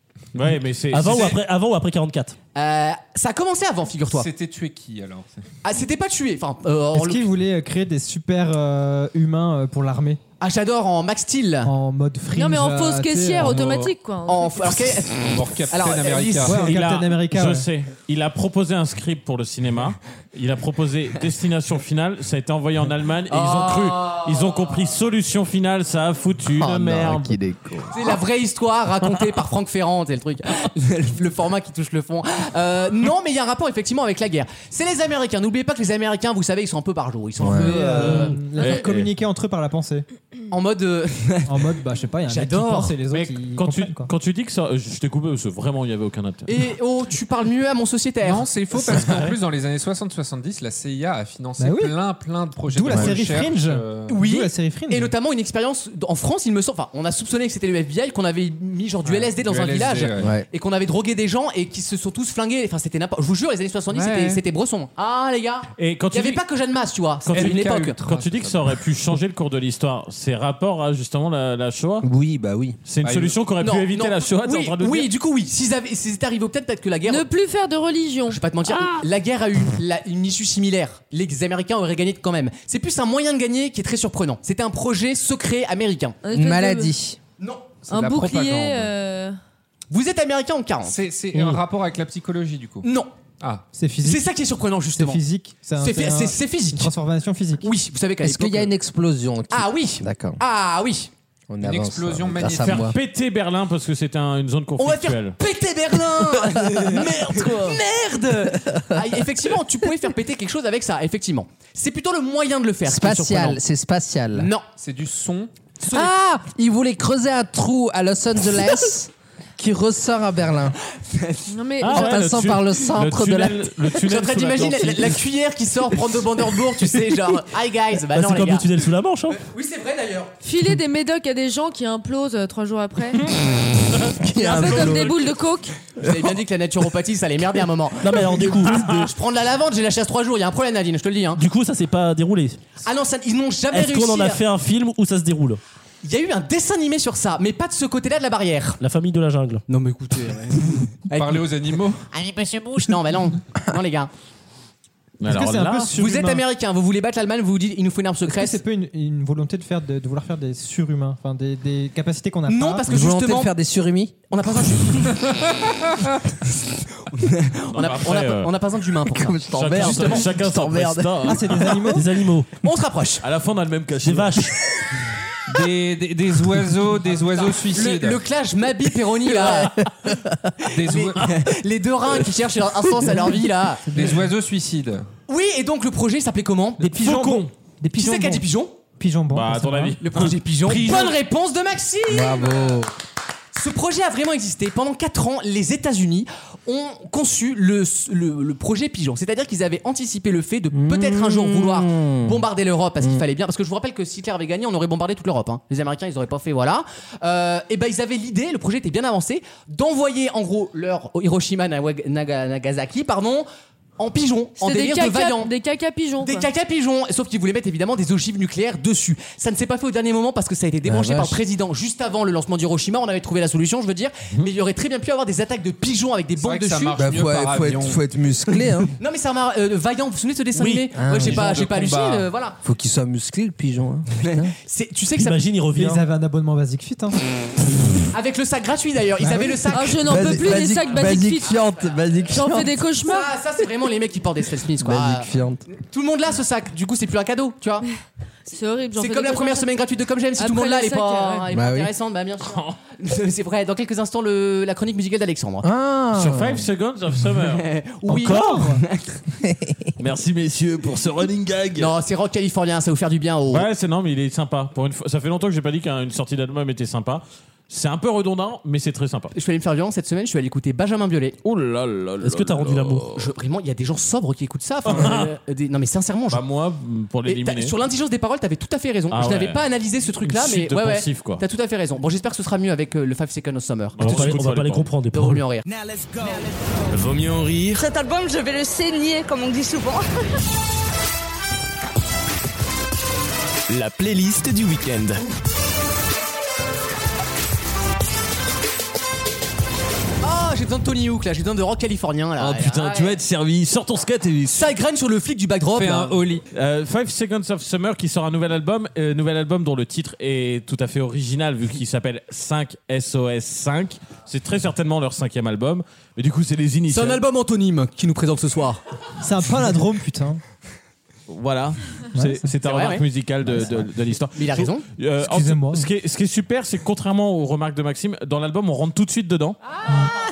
Ouais, mais c'est. Avant c'est- ou après, avant ou après 44 Euh, ça a commencé avant, figure-toi. C'était tué qui alors Ah, c'était pas tué. Enfin, euh, en Est-ce le- qu'il voulait euh, créer des super euh, humains euh, pour l'armée Ah, j'adore en Max Steel. Oh. En mode euh, free Non, mais en fausse caissière automatique, quoi. En... alors, que- Mort Captain Alors, America. Alice- Ouais, en Il a- Captain America. je ouais. sais. Il a proposé un script pour le cinéma. Il a proposé Destination Finale. Ça a été envoyé en Allemagne et ils ont cru. Ah. Ils ont compris Solution Finale. Ça a foutu une Oh non, merde. qu'il est con. C'est la vraie histoire racontée par Franck Ferrand, c'est le truc. le format qui touche le fond. Euh, non, mais il y a un rapport effectivement avec la guerre. C'est les Américains. N'oubliez pas que les Américains, vous savez, ils sont un peu par jour. Ils sont un Ouais. peu euh, Euh, la faire communiquer entre eux par la pensée. en mode. euh, En mode, bah, je sais pas, il y a un mec qui J'adore. pense et les autres Mais qui quand tu, comprennent, quoi. quand tu dis que ça. euh, Je t'ai coupé parce que vraiment il n'y avait aucun intérêt. et oh, tu parles mieux à mon sociétaire. Non, c'est faux parce qu'en plus, dans les années 60-70, la CIA a financé Bah oui. plein, plein de projets. D'où de la série recherche, Fringe. euh, Oui. D'où la série Fringe. Et notamment une expérience d- en France, il me semble. Enfin, on a soupçonné que c'était le FBI, qu'on avait mis genre du LSD dans du un LSD, village. ouais. Ouais. Et qu'on avait drogué des gens et qui se sont tous flingués. Enfin, c'était n'importe. Je vous jure, les années 70, Ouais. c'était- c'était Bresson. Ah, les gars. Et quand Il n'y tu avait dis, pas que Jeanne Masse, tu vois. C'était LK une époque. Ultra, quand tu dis que ça aurait pu changer le cours de l'histoire, c'est rapport à justement la, la Shoah. Oui, bah oui. C'est une Ah, solution qui aurait pu Non, éviter non. la Shoah. t'es en Oui, train de le oui, dire du coup, oui. S'ils avaient- s'ils étaient arrivés, au- peut-être peut-être que la guerre. Ne plus faire de religion. Je vais pas te mentir, Ah. la guerre a eu la- une issue similaire. Les Américains auraient gagné quand même. C'est plus un moyen de gagner qui est très surprenant. C'était un projet secret américain. Un espèce Une de- maladie. Non. c'est de Un la propagande. bouclier. euh, Vous êtes américain en 40. C'est c'est un rapport avec la psychologie du coup. Non. Ah, C'est C'est physique. ça qui est surprenant, C'est justement. physique. C'est hein, un- C'est c'est fi- un- c'est- c'est une physique. transformation physique. Oui, vous savez qu'à Est-ce qu'il y a l'époque- une explosion qui- Ah oui D'accord. Ah oui On Une avance. explosion euh, grâce à magnétique. moi. Faire péter Berlin parce que c'était un- une zone On va faire conflictuelle. péter Berlin Merde Merde Ah, Effectivement, tu pouvais faire péter quelque chose avec ça, effectivement. C'est plutôt le moyen de le faire. qui est Spatial, c'est spatial. surprenant. Non. c'est du son. Ah Il voulait creuser un trou à Los Angeles qui ressort à Berlin. Non, mais. Ah en ouais, passant le tu- par le le centre de la. tunnel- le tunnel Je suis en train sous la d'imaginer la, Tortue. la cuillère qui sort prendre de Vanderbourg, tu sais, genre Hi guys Bah Bah, non, c'est les comme gars. le tunnel sous la Manche. Hein. Oui, c'est vrai d'ailleurs. Filer des médocs à des gens qui implosent euh, trois jours après. qui est un un peu comme vélo. des boules de coke. J'avais bien dit que la naturopathie, ça allait merder à un moment. Non mais alors du coup, Je prends de la lavande, j'ai la chasse trois jours, il y a un problème, Nadine, je te le dis. Hein. du coup ça s'est pas déroulé. Ah non, ça, ils n'ont jamais Est-ce réussi. qu'on en a à- fait un film où ça se déroule Il y a eu un dessin animé sur ça, mais pas de ce côté-là de la barrière. La famille de la jungle. Non, mais écoutez. Avec- Parler aux animaux. Allez, monsieur Bush Non, mais non. Non, les gars. Mais Est-ce que alors c'est un là, peu Vous êtes surhumain américain, vous voulez battre l'Allemagne, vous vous dites il nous faut une arme Est-ce que secrète. c'est pas une, une volonté de, faire de, de vouloir faire des surhumains, enfin des, des capacités qu'on a Non, pas parce que Vous voulez justement, faire des surhumis on n'a pas besoin de- on n'a- après, on n'a- euh, on n'a pas besoin d'humains Ah, pour ça. je chacun, justement, chacun son prestat, hein. Ah, c'est des animaux Des animaux. On se rapproche. À la fin, on a le même cachet. Des vaches. Des, des, des oiseaux, des oiseaux Le, suicides. le clash Mabi Peroni là, Des, oi- les deux reins qui cherchent leur- un sens à leur vie là. des oiseaux suicides. Oui, et donc le projet s'appelait comment Des pigeons Faucons. Des Qui pigeons. c'est qui a dit bons. pigeons Pigeons bons, Bah, à ça ton va. avis. Le projet pigeon. Pigeon. Bonne réponse de Maxime Bravo. Ce projet a vraiment existé. Pendant 4 ans, les États-Unis ont conçu le, le- le projet Pigeon. C'est-à-dire qu'ils avaient anticipé le fait de peut-être un jour vouloir bombarder l'Europe parce qu'il fallait bien. Parce que je vous rappelle que si Hitler avait gagné, on aurait bombardé toute l'Europe. hein. Les Américains, ils auraient pas fait, voilà. Euh, et ben, ils avaient l'idée, le projet était bien avancé, d'envoyer en gros leur Hiroshima Nawa- Naga- Nagasaki, pardon. en pigeon, en C'était des délire de caca, vaillant. des caca pigeons. Des quoi. caca pigeons, sauf qu'ils voulaient mettre évidemment des ogives nucléaires dessus. Ça ne s'est pas fait au dernier moment parce que ça a été débranché Ah, par vache. le président juste avant le lancement d'Hiroshima. On avait trouvé la solution, je veux dire, mais il y aurait très bien pu avoir des attaques de pigeons avec des C'est vrai bombes que ça dessus. marche Bah, mieux faut, par faut avion. être, faut être musclé, hein. Non, mais ça m'a. euh, vaillant, vous vous souvenez de ce dessin Oui. animé Ah, Ouais, J'ai les pas, gens j'ai de pas halluciné, combat. euh, voilà. Faut qu'il soit musclé, le pigeon. hein. Putain. C'est- Tu sais que ça. T'imagines, il Mais revient. ils avaient un abonnement Basic Fit. Hein. Avec le sac gratuit d'ailleurs, ils avaient le sac. Ah, je n'en peux Basi- plus des basic- sacs basic basic fit. fiante, basic J'en fais fiante. des cauchemars. Ça, ça, c'est vraiment les mecs qui portent des Stan Smith quoi. Basic Ah, fiante. Tout le monde l'a ce sac, du coup c'est plus un cadeau, tu vois. C'est horrible. j'en C'est fais comme des la première cauchemars. semaine gratuite de Comme J'aime, si tout le Après monde l'a, le elle est sac, pas, euh, elle est pas Bah oui. intéressante, bah bien sûr. c'est vrai, dans quelques instants le, la chronique musicale d'Alexandre. Ah. Sur 5 Seconds of Summer. Euh, Oui. Encore Merci messieurs pour ce running gag. Non, c'est rock californien, ça va vous faire du bien oh. au. Ouais, c'est non, mais il est sympa. Pour une fois, ça fait longtemps que j'ai pas dit qu'une sortie d'album était sympa. C'est un peu redondant, mais c'est très sympa. Je suis allé me faire violence cette semaine, je suis allé écouter Benjamin Biolay. Oh, Oh là là là. Est-ce que t'as rendu l'amour Je- vraiment, il y a des gens sobres qui écoutent ça. enfin, euh, des- non, mais sincèrement, je- Bah moi, pour Et t'as- l'éliminer. sur l'intelligence des paroles, t'avais tout à fait raison. Ah je ouais. n'avais pas analysé ce truc-là, Une mais suite de ouais, ouais. pensif, quoi. T'as tout à fait raison. Bon, j'espère que ce sera mieux avec euh, le 5 Seconds of Summer. On va pas, je les- comprends on va pas les les comprendre. les De Romu paroles. en rire. Now let's go. Vaut mieux en rire. Cet album, je vais le saigner, comme on dit souvent. La playlist du week-end. Ah, j'ai besoin de Tony Hook là, j'ai besoin de rock californien là. Ah, putain, tu vas être servi. Sors ton skate et Ça graine sur le flic du backdrop. Fais là. un holly. Euh, Five Seconds of Summer qui sort un nouvel album, euh, nouvel album dont le titre est tout à fait original vu qu'il s'appelle 5 SOS 5. C'est très certainement leur cinquième album, mais du coup c'est les C'est initiales. un album antonyme qui nous présente ce soir. C'est un paladrome, putain. Voilà, C'est- c'est ta vrai, remarque ouais. musicale de, de- de l'histoire. Mais il a raison. Euh, en- Excusez-moi. Ce qui, est, ce qui est super, c'est que contrairement aux remarques de Maxime, dans l'album on rentre tout de suite dedans.